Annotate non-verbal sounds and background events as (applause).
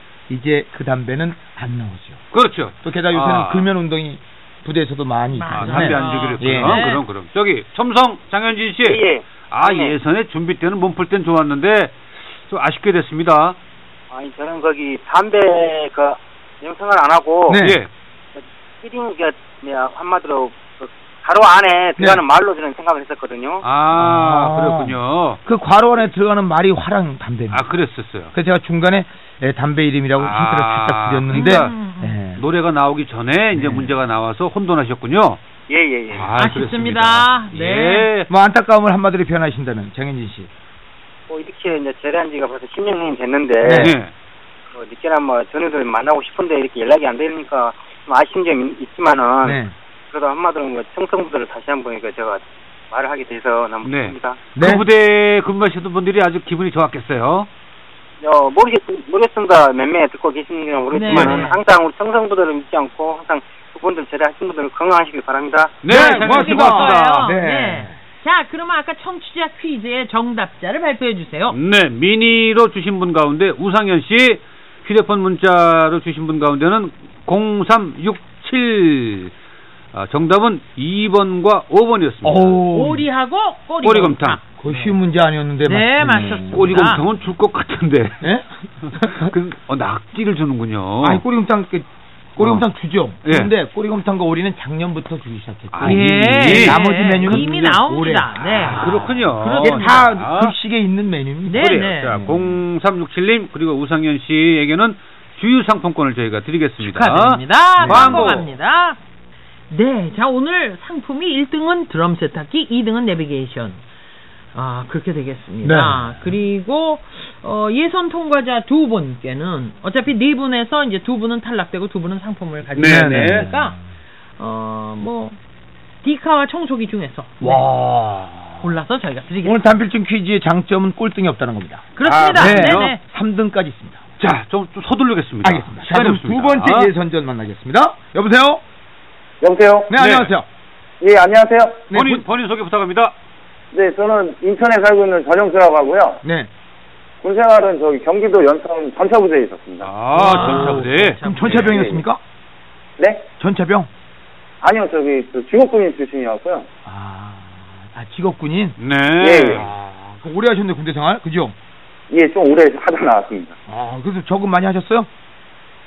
이제 그 담배는 안 나오죠. 그렇죠. 또 게다가 요새는 아. 금연 운동이 부대에서도 많이 있기 아, 네. 담배 때문에 안 주기로 했구나. 예. 네. 그럼 그럼. 저기 첨성 장현진 씨. 예. 아 네. 예선에 준비 때는 몸풀 땐 좋았는데 좀 아쉽게 됐습니다. 아니, 저는 거기 담배, 그, 영상을 안 하고. 네. 예. 피딩, 그, 뭐야, 한마디로, 그 가로 안에 들어가는 네. 말로 저는 생각을 했었거든요. 아, 아. 그렇군요. 그 괄호 안에 들어가는 말이 화랑 담배입니다. 아 그랬었어요. 그래서 제가 중간에 예, 담배 이름이라고 힌트를 아, 살짝 드렸는데 그러니까 예, 노래가 나오기 전에 이제 네. 문제가 나와서 혼돈하셨군요. 예, 예, 예. 아, 아쉽습니다. 그렇습니다. 네. 예. 뭐 안타까움을 한마디로 표현하신다면 장현진 씨. 뭐 이렇게 이제 재래한 지가 벌써 10년이 됐는데, 네. 뭐 늦게나 뭐 전우들 만나고 싶은데 이렇게 연락이 안 되니까 좀 아쉬운 점이 있지만은, 네. 그래도 한마디로 뭐 청성부들을 다시 한번 이거 제가 말을 하게 돼서 너무 네. 좋습니다. 그 네. 부대에 근무하시던 분들이 아주 기분이 좋았겠어요. 어, 모르겠, 모르겠습니다. 몇 명 듣고 계시는지 모르겠지만 네, 네. 항상 우리 청성부들을 믿지 않고 항상 그분들 제대하신 분들 건강하시길 바랍니다. 네, 잘 고맙습니다. 고맙습니다. 네. 네. 자, 그러면 아까 청취자 퀴즈의 정답자를 발표해 주세요. 네, 미니로 주신 분 가운데 우상현 씨 휴대폰 문자로 주신 분 가운데는 0367 아, 정답은 2번과 5번이었습니다. 오. 오리하고 꼬리 꼬리곰탕. 아, 그 쉬운 문제 아니었는데 네, 맞췄습니다. 꼬리곰탕은 줄 것 같은데. (laughs) 예? (laughs) 그, 어, 낙지를 주는군요. (laughs) 아니 꼬리곰탕 그 꼬리곰탕 주죠. 예. 근데 꼬리곰탕과 오리는 작년부터 주기 시작했죠. 아, 예. 예. 나머지 메뉴는 이미 이제 나옵니다. 올해. 네. 아, 그렇군요. 이게 다 아, 급식에 있는 메뉴입니다. 네, 그래요. 네. 자, 0367님 그리고 우상현 씨에게는 주유 상품권을 저희가 드리겠습니다. 축하드립니다. 어? 광고. 광고 갑니다. 네, 자 오늘 상품이 1등은 드럼 세탁기, 2등은 내비게이션. 아 그렇게 되겠습니다. 그리고 어, 예선 통과자 두 분께는 어차피 네 분에서 이제 두 분은 탈락되고 두 분은 상품을 가지고 네, 네. 있으니까 어뭐 디카와 청소기 중에서 뭐. 네. 와. 골라서 저희가 드리겠습니다. 오늘 단필증 퀴즈의 장점은 꼴등이 없다는 겁니다. 그렇습니다. 아, 네, 그래요? 네. 3등까지 있습니다. 자, 좀, 좀 서두르겠습니다. 알겠습니다. 자, 시간이 그럼 없습니다. 두 번째 아. 예선전 만나겠습니다. 여보세요? 여보세요? 네, 네. 안녕하세요. 예, 안녕하세요. 네, 본인, 군- 본인 소개 부탁합니다. 네, 저는 인천에 살고 있는 전영수라고 하고요. 네. 군 생활은 저기 경기도 연천 전차부대에 있었습니다. 아, 전차부대. 어, 그럼 전차병이었습니까? 네? 예, 전차병? 아니요, 저기 그 직업군인 출신이었고요. 아, 아 직업군인? 네. 예. 아, 그럼 오래 하셨네, 군대 생활. 그죠? 예, 좀 오래 하다 나왔습니다. 아, 그래서 저금 많이 하셨어요?